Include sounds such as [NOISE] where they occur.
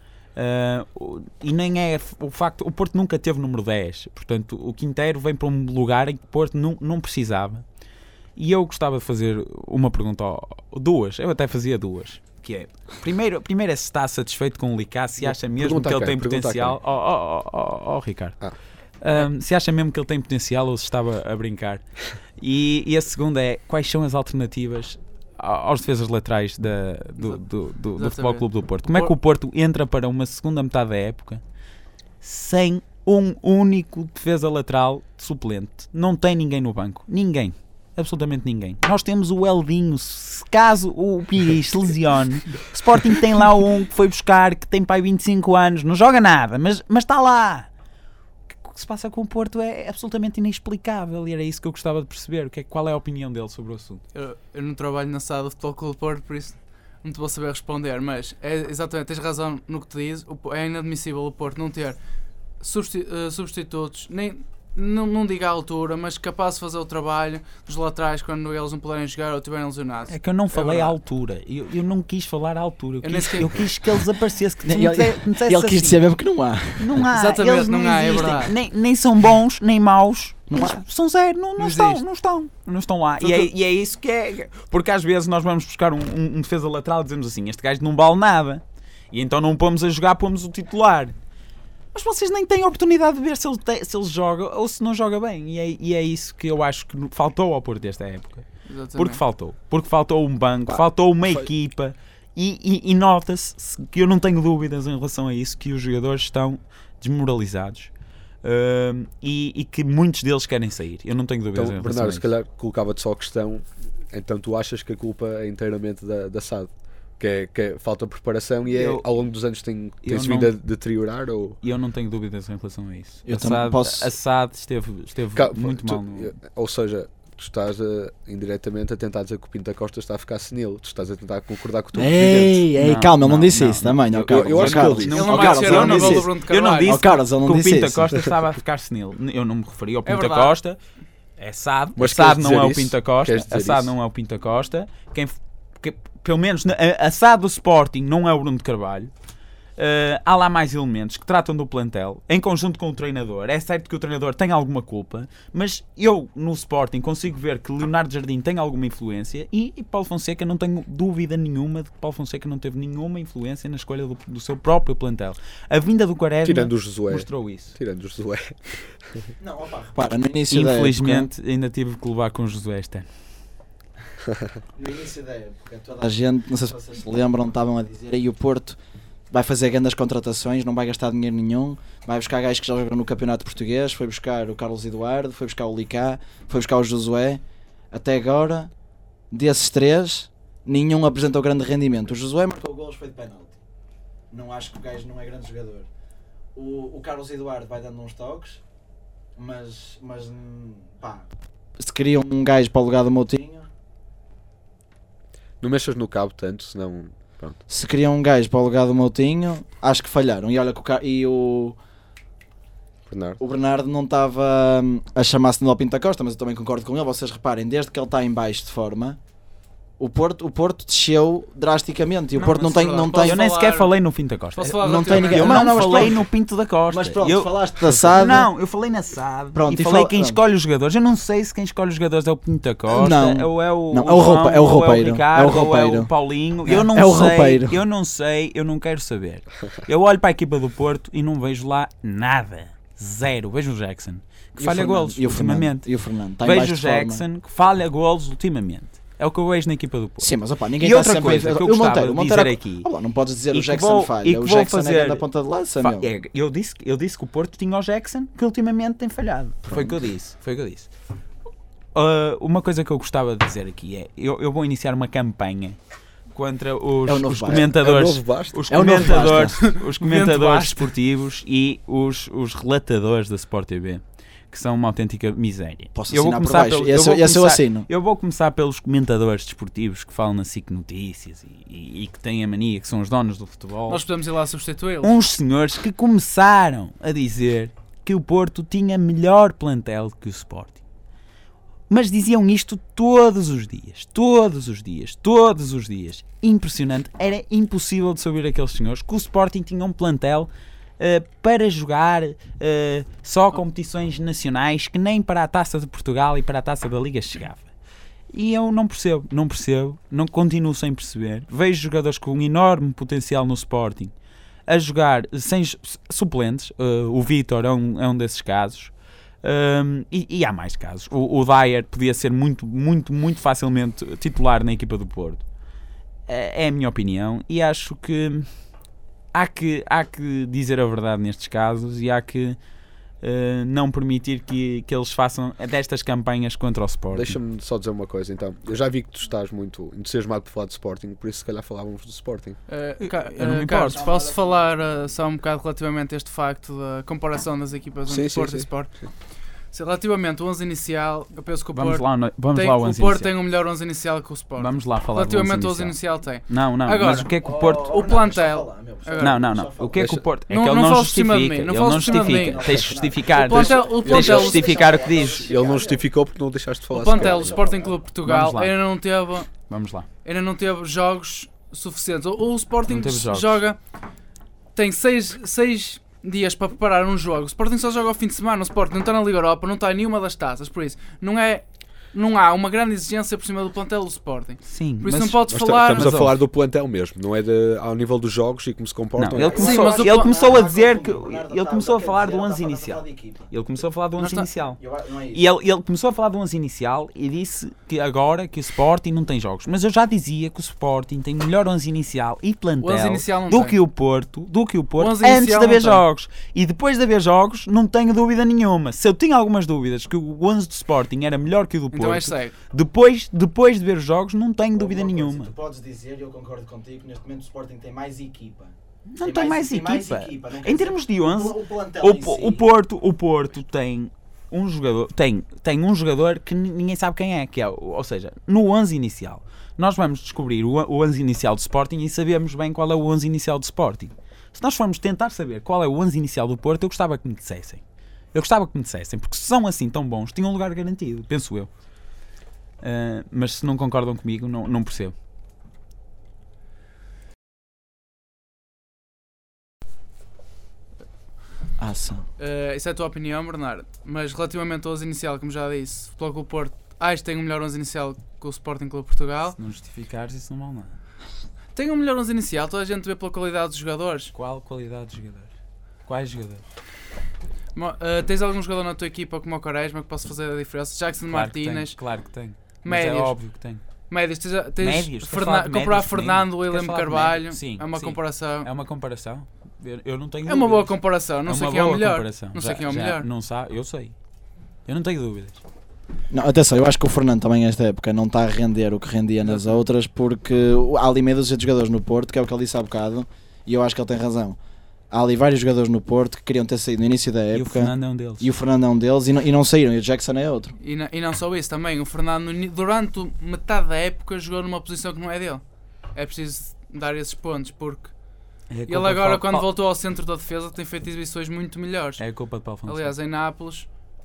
Ah, o- e nem é f- o facto, o Porto nunca teve número 10, portanto, o Quinteiro vem para um lugar em que o Porto não, não precisava. E eu gostava de fazer uma pergunta, ao- duas, eu até fazia duas. Que é, primeiro, primeiro é se está satisfeito com o Licá, se acha mesmo Pergunta que a ele quem? tem Pergunta a potencial. Oh, oh, oh, oh, oh, Ricardo, Ah. Ah, se acha mesmo que ele tem potencial ou se estava a brincar? E, e a segunda é quais são as alternativas a- aos defesas laterais da, do, do, do, do Exatamente. Futebol Clube do Porto? Como é que o Porto entra para uma segunda metade da época sem um único defesa lateral suplente? Não tem ninguém no banco. Ninguém. Absolutamente ninguém. Nós temos o Eldinho. Se caso o Pires se lesione, o Sporting tem lá um que foi buscar, que tem pai 25 anos, não joga nada, mas, mas está lá o que se passa com o Porto é absolutamente inexplicável e era isso que eu gostava de perceber. O que é, qual é a opinião dele sobre o assunto? Eu, eu não trabalho na sala do Futebol Clube do Porto, por isso não te vou saber responder, mas é exatamente, tens razão no que te diz. O Po- é inadmissível o Porto não ter substi- eh, substitutos, nem, não, não diga a altura, mas capaz de fazer o trabalho dos laterais quando eles não puderem jogar ou estiverem lesionados. É que eu não falei à verdade. altura. Eu, eu não quis falar à altura. Eu Eu nem quis, sei- eu quis que eles aparecessem. Que tu me Ele- disse- me dissesse Ele quis assim, dizer mesmo que não há. Não há. Exatamente, eles não, não há, é existem. verdade. nem, nem são bons, nem maus. Não Eles há. são zero. Não, não Não estão, existe. não estão. Não estão lá. Foi E é, o que e é isso que é. Porque às vezes nós vamos buscar um, um- um defesa lateral e dizemos assim: este gajo não vale nada. E então não o pomos a jogar, pomos o titular. Mas vocês nem têm a oportunidade de ver se ele, te- se ele joga ou se não joga bem. E é, e é isso que eu acho que no- faltou ao Porto desta época. Exatamente. Porque faltou. Porque faltou um banco, faltou uma equipa. E, e- e nota-se se- que eu não tenho dúvidas em relação a isso, que os jogadores estão desmoralizados. hum, e, e que muitos deles querem sair. Eu não tenho dúvidas em Então, relação Bernardo, se a é, isso. calhar colocava-te só a questão. Então, tu achas que a culpa é inteiramente da, da SAD? Que é, que é falta de preparação e é, Eu- ao longo dos anos tem, eu tem-se não- vindo a deteriorar? Ou... E eu não tenho dúvidas em relação a isso. Eu a também SAD, posso- a SAD esteve, esteve Ca- muito tu- mal. é? No... Ou seja, tu estás a, indiretamente a tentar dizer que o Pinto da Costa está a ficar senil. Tu estás a tentar concordar com o teu presidente. Ei, ei, Não, calma, ele não não, disse não, isso tá não. também. ó Eu- Carlos, eu ó acho que Carlos. ele Ele disse. não Ó vai Carlos, ser ele ou não na disse bola do isso. Bruno de Eu não Carvalho. disse Ó Carlos, ele não que o disse Pinta isso. Costa estava a ficar senil. Eu não me referi ao Pinta verdade. Costa. É SAD. Mas a SAD queres não é dizer o isso? Pinta Costa. Queres dizer A SAD isso? não é o Pinta Costa. Quem, f- que- pelo menos na- a, a SAD do Sporting não é o Bruno de Carvalho. Eh, há lá mais elementos que tratam do plantel em conjunto com o treinador. É certo que o treinador tem alguma culpa, mas eu no Sporting consigo ver que Leonardo Jardim tem alguma influência e, e Paulo Fonseca não tenho dúvida nenhuma de que Paulo Fonseca não teve nenhuma influência na escolha do, do seu próprio plantel. A vinda do Quaresma Tirando o Josué. mostrou isso. Tirando o Josué. Repara, no início da é época- Infelizmente, ainda tive que levar com o José este ano. No início da época, toda a gente, não sei se vocês se lembram, estavam a dizer aí o Porto vai fazer grandes contratações, não vai gastar dinheiro nenhum, vai buscar gajos que já jogam no Campeonato Português, foi buscar o Carlos Eduardo, foi buscar o Licá, foi buscar o Josué. Até agora, desses três, nenhum apresentou grande rendimento. O Josué marcou golos, foi de penalti. Não acho que o gajo não é grande jogador. O, o Carlos Eduardo vai dando uns toques, mas, mas hum, pá, se queriam um gajo para o lugar do Moutinho, Não mexas no cabo tanto, senão. se queriam um gajo para o lugar do Moutinho, acho que falharam. E olha que o, Ca- e o, Bernardo. O Bernardo não estava hum, a chamar-se Nilo Pinto da Costa, mas eu também concordo com ele. Vocês reparem, desde que ele está em baixo de forma, o Porto, o Porto desceu drasticamente. E o Não, Porto não mas tem. sei lá, Não posso tem é Eu nem falar- sequer falei no Pinto da Costa. Posso falar Não tem relativamente- ninguém- Eu Não, não, não, mas falei pronto. no Pinto da Costa. mas pronto, eu, falaste da SAD. Não, eu falei na SAD. Pronto, e e falei fala- quem pronto. escolhe os jogadores. Eu não sei se quem escolhe os jogadores é o Pinto da Costa, Não. ou é o Não, é João, o roupa- é o ou roupeiro, é o Ricardo, ou é o roupeiro. Paulinho. Eu não É o sei, roupeiro. eu não sei, eu não quero saber. Eu olho para a equipa do Porto e não vejo lá nada. Zero. Vejo o Jackson, que E o falha Fernando- golos e o Fernando- ultimamente. E o Fernando. Está em Vejo baixo o de forma. Jackson, que falha golos ultimamente. É o que eu vejo na equipa do Porto. Sim, mas opa, ninguém E está outra sempre coisa que eu o Monteiro, gostava o de Monteiro dizer é- aqui... Olha, não podes dizer e o que Jackson vou- e falha. que O vou Jackson é fazer- grande a ponta de lança, Fa- meu. é, eu, disse, que- eu disse que o Porto tinha o Jackson, que ultimamente tem falhado. Foi o que eu disse. Foi o que eu disse. Ah, uma coisa que eu gostava de dizer aqui é: eu, eu vou iniciar uma campanha contra os, É o novo os Vasco. É o comentadores. novo Basta? Os É o novo comentadores, [LAUGHS] os comentadores Basta. esportivos e os, os relatadores da Sport TV, que são uma autêntica miséria. Posso eu vou assinar por começar baixo. pelo- Esse eu eu- vou esse eu começar- assino. eu vou começar pelos comentadores desportivos que falam na SIC Notícias e, e- e que têm a mania, que são os donos do futebol Nós podemos ir lá substituí-lo. uns senhores que começaram a dizer que o Porto tinha melhor plantel que o Sporting. Mas diziam isto todos os dias, todos os dias, todos os dias. Impressionante, era impossível de saber aqueles senhores que o Sporting tinha um plantel eh, para jogar eh, só competições nacionais que nem para a Taça de Portugal e para a Taça da Liga chegava. E eu não percebo, não percebo, não continuo sem perceber. Vejo jogadores com um enorme potencial no Sporting a jogar sem su- suplentes. eh, o Vitor é um, é um desses casos. Ahm, e, e há mais casos. O, o Dyer podia ser muito, muito, muito facilmente titular na equipa do Porto. É, é a minha opinião. E acho que há que, há que dizer a verdade nestes casos e há que eh, não permitir que, que eles façam destas campanhas contra o Sporting. Deixa-me só dizer uma coisa então. Eu já vi que tu estás muito entusiasmado por falar de Sporting, por isso se calhar falávamos do Sporting. Uh, Ca- Eu não me uh, Carlos, importo. posso falar uh, só um bocado relativamente a este facto da comparação das equipas Sim, entre sim, Porto sim. e Sport? Se Relativamente ao 11 inicial, eu penso que o Vamos Porto, lá, no- vamos tem, lá ao o onze Porto inicial. tem um melhor 11 inicial que o Sport. Vamos lá falar do Relativamente ao onze 11 inicial. inicial tem. Não, não, Agora, mas o que é que o Porto... o plantel- Não, não, não. O que é que o Porto. É Não- que ele não não, fales por justifica. cima de mim, não ele fales não por cima de justifica. mim. Tens de justificar. O plantel, o tens de plantel, justificar o que diz. Ele não justificou porque não o deixaste de falar. o plantel do sequer. Sporting Clube de Portugal Vamos lá. ainda não teve, Vamos lá. ainda não teve jogos suficientes. Ou, ou o Sporting Não teve jogos. joga. Tem 6 seis, seis dias para preparar um jogo. O Sporting só joga ao fim de semana. O Sporting não está na Liga Europa, não está em nenhuma das taças. Por isso, não é. Não há uma grande exigência por cima do plantel do Sporting. Sim, Por isso mas- não podes Nós falar. estamos Mas a falar do plantel mesmo, não é de, ao nível dos jogos e como se comportam. Não, ele Sim, começou, mas o ele plan- começou a dizer que. tá, Ele começou a falar do 11 inicial. Ele começou a falar do 11 está- inicial. é E ele, ele começou a falar do 11 inicial e disse que agora que o Sporting não tem jogos. Mas eu já dizia que o Sporting tem melhor 11 inicial e O 11 plantel inicial não do tem. que o Porto, do que o Porto O 11 antes inicial de haver não tem. jogos. E depois de haver jogos, não tenho dúvida nenhuma. Se eu tinha algumas dúvidas que o 11 do Sporting era melhor que o do Porto, Então é cego. depois, depois de ver os jogos, não tenho dúvida nenhuma. Tu podes dizer, eu concordo contigo, neste momento o Sporting tem mais equipa. Não tem mais equipa. não quer Em dizer- termos de 11, o, plantel O, em Po- si- o Porto, o Porto tem um jogador, tem, tem um jogador que ni- ninguém sabe quem é, que é, o- ou seja, no 11 inicial. Nós vamos descobrir o, o 11 inicial do Sporting e sabemos bem qual é o 11 inicial do Sporting. Se nós formos tentar saber qual é o 11 inicial do Porto, eu gostava que me dissessem. Eu gostava que me dissessem, porque se são assim tão bons, tinham um lugar garantido, penso eu. Ah, mas se não concordam comigo, não, não percebo. Ah, sim. Eh, isso é a tua opinião, Bernardo. Mas relativamente ao 11 inicial, como já disse, pelo que o Porto. Ais tem um melhor 11 inicial que o Sporting Clube de Portugal. não justificares, isso não vale nada. Tem um melhor 11 inicial, toda a gente vê pela qualidade dos jogadores. Qual qualidade de jogador? Quais jogadores? Mo- eh, tens algum jogador na tua equipa como o Quaresma que possa fazer a diferença? Jackson Martínez, claro que tem. Mas é Mas é Médios. óbvio que tem. médios, tens, a- tens Médios? Queres Fernan- falar de comparar médios Fernando comigo? William Queres falar de Carvalho, médios? Sim, é uma sim. comparação, É uma comparação? Eu, eu não tenho é uma boa dúvidas. comparação, não sei uma quem é o boa melhor, comparação. não sei Já- quem é o já melhor. Não sabe, eu sei. Eu não tenho dúvidas. Não, atenção, eu acho que o Fernando também nesta época não está a render o que rendia nas outras porque há ali meia dúzia de jogadores no Porto, que é o que ele disse há bocado, e eu acho que ele tem razão. Há ali vários jogadores no Porto que queriam ter saído no início da e o época Fernando é um deles. e o Fernando é um deles e não, e não saíram, e o Jackson é outro. E, na- e não só isso, também o Fernando ni- durante o- metade da época jogou numa posição que não é dele. É preciso dar esses pontos porque É Ele agora, quando voltou ao centro da defesa, tem feito exibições muito melhores. É culpa de Paulo Fonseca. Aliás, em Nápoles.